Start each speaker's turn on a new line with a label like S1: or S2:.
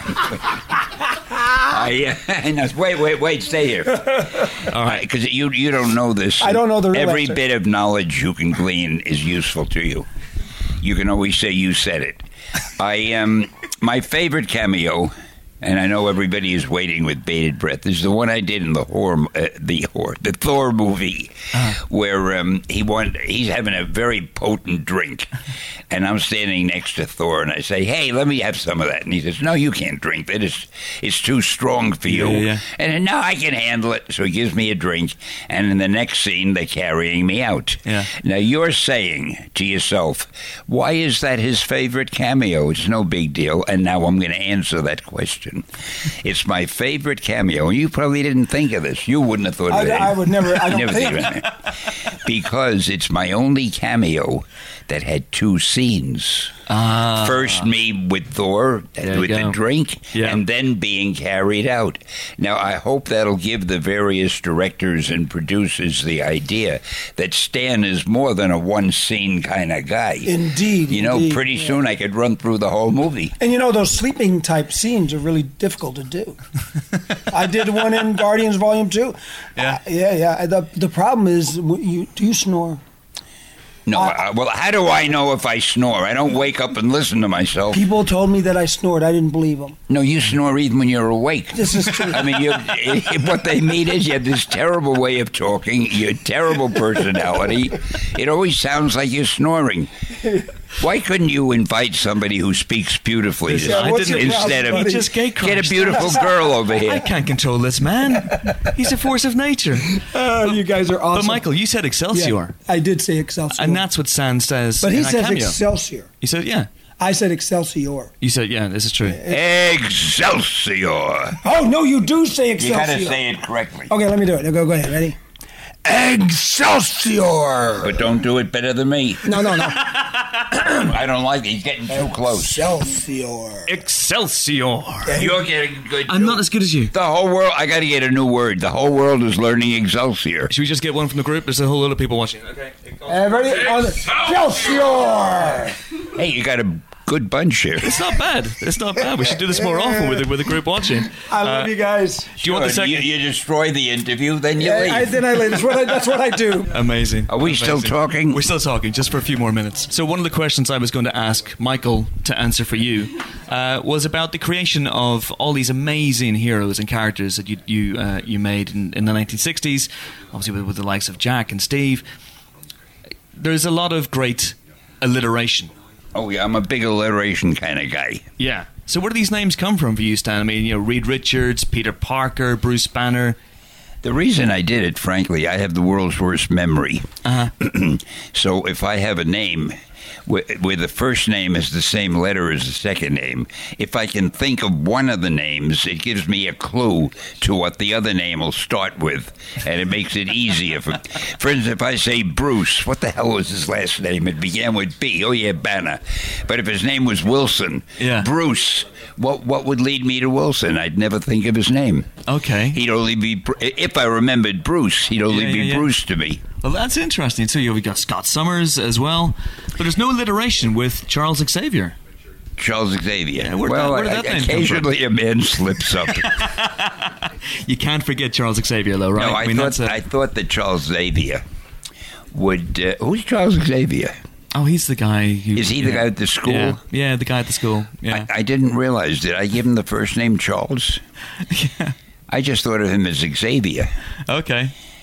S1: I, and I was, wait, wait, wait, stay here. All right, because you you don't know this.
S2: I don't know the real
S1: Every
S2: answer.
S1: bit of knowledge you can glean is useful to you. You can always say you said it. I um, my favorite cameo, and I know everybody is waiting with bated breath. Is the one I did in the horror, uh, the horror, the Thor movie,
S3: Uh-huh.
S1: where um, he want he's having a very potent drink, and I'm standing next to Thor, and I say, "Hey, let me have some of that," and he says, "No, you can't drink that. It's it's too strong for you."
S3: Yeah, yeah, yeah.
S1: And no, I can handle it. So he gives me a drink, and in the next scene, they're carrying me out.
S3: Yeah.
S1: Now you're saying to yourself, why is that his favorite cameo? It's no big deal. And now I'm going to answer that question. it's my favorite cameo. You probably didn't think of this. You wouldn't have thought
S2: I,
S1: of it.
S2: I would never. I don't
S1: Never
S2: think.
S1: think of it. Because it's my only cameo that had two scenes.
S3: Ah.
S1: First, me with Thor
S3: you
S1: with the
S3: go.
S1: drink,
S3: Yeah.
S1: and then being carried out. Now, I hope that'll give the various directors and producers the idea that Stan is more than a one scene kind of guy.
S2: Indeed,
S1: You know,
S2: indeed,
S1: pretty
S2: yeah.
S1: soon I could run through the whole movie.
S2: And you know those sleeping type scenes are really difficult to do. I did one in Guardians Volume Two.
S3: Yeah.
S2: Uh, yeah, yeah. The the problem is, w- you do you snore?
S1: No,
S2: Uh,
S1: I, well, how do I know if I snore? I don't wake up and listen to myself.
S2: People told me that I snored. I didn't believe them.
S1: No, you snore even when you're awake.
S2: This is true.
S1: I mean, you, what they mean is you have this terrible way of talking, your terrible personality. It always sounds like you're snoring. Why couldn't you invite somebody who speaks beautifully to
S3: Yeah,
S1: speak
S3: what's your
S1: instead
S2: problem,
S1: of
S2: buddy?
S3: Just gay
S1: get
S3: crushed.
S1: a beautiful girl over
S3: I
S1: here?
S3: can't control this man. He's a force of nature.
S2: Oh, you guys are
S3: But
S2: awesome.
S3: Michael, you said
S2: Yeah,
S3: Excelsior,
S2: I did say Excelsior,
S3: and that's what Sand says.
S2: but
S3: in
S2: he
S3: that
S2: says
S3: cameo.
S2: Excelsior.
S3: You said yeah.
S2: I said Excelsior.
S3: You said yeah. This is true.
S1: Excelsior!
S2: Oh no, you do say
S1: You gotta
S2: Excelsior.
S1: say it correctly.
S2: okay, let me do it. Go go ahead. Ready?
S1: Excelsior! But don't do it better than me.
S2: No, no, no.
S1: I don't like it. He's getting too close.
S2: Excelsior.
S3: Excelsior.
S1: You're getting good.
S3: I'm not as good as you.
S1: The whole world. I gotta get a new word. The whole world is learning Excelsior.
S3: Should we just get one from the group? There's a whole lot of people watching. Okay.
S2: Everybody, Excelsior.
S1: Hey, you got a good bunch here.
S3: It's not bad. It's not bad. We should do this more often with a, with a group watching.
S2: I love
S3: Uh,
S2: you guys.
S3: Do you want the
S1: Good.
S3: second?
S1: You, you destroy the interview, then you leave.
S2: I, I, then I leave. That's what I, that's what I do.
S3: Amazing.
S1: Are we
S3: Amazing.
S1: still talking?
S3: We're still talking, just for a few more minutes. So, one of the questions I was going to ask Michael to answer for you uh, was about the creation of all these amazing heroes and characters that you you uh, you made in, in the 1960s, obviously with, with the likes of Jack and Steve. There's a lot of great alliteration.
S1: oh yeah, I'm a big alliteration kind of guy.
S3: Yeah. So, where do these names come from for you, Stan? I mean, you know, Reed Richards, Peter Parker, Bruce Banner.
S1: The reason I did it, frankly, I have the world's worst memory. so if I have a name where, where the first name is the same letter as the second name, if I can think of one of the names, it gives me a clue to what the other name will start with, and it makes it easier. For, for instance, if I say Bruce, what the hell was his last name? It began with B. Oh yeah, Banner. But if his name was Wilson,
S3: Yeah.
S1: Bruce. What what would lead me to Wilson? I'd never think of his name.
S3: Okay.
S1: He'd only be Bru- if I remembered Bruce. He'd only
S3: Yeah,
S1: be
S3: yeah, yeah.
S1: Bruce to me.
S3: Well, that's interesting. So you've got Scott Summers as well, but there's no alliteration with Charles Xavier.
S1: Charles Xavier.
S3: Yeah, where'd
S1: well,
S3: that- where'd
S1: I-
S3: that name come from?
S1: occasionally a man slips up.
S3: You can't forget Charles Xavier, though, right? uh,
S1: No, I, thought I thought that Charles Xavier would. Uh, who's Charles Xavier?
S3: oh, he's the guy. Who,
S1: Is he the
S3: yeah.
S1: guy at the school?
S3: Yeah, yeah, the guy at the school. Yeah,
S1: I, I didn't realize. Did I give him the first name Charles? I just thought of him as Xavier.
S3: okay.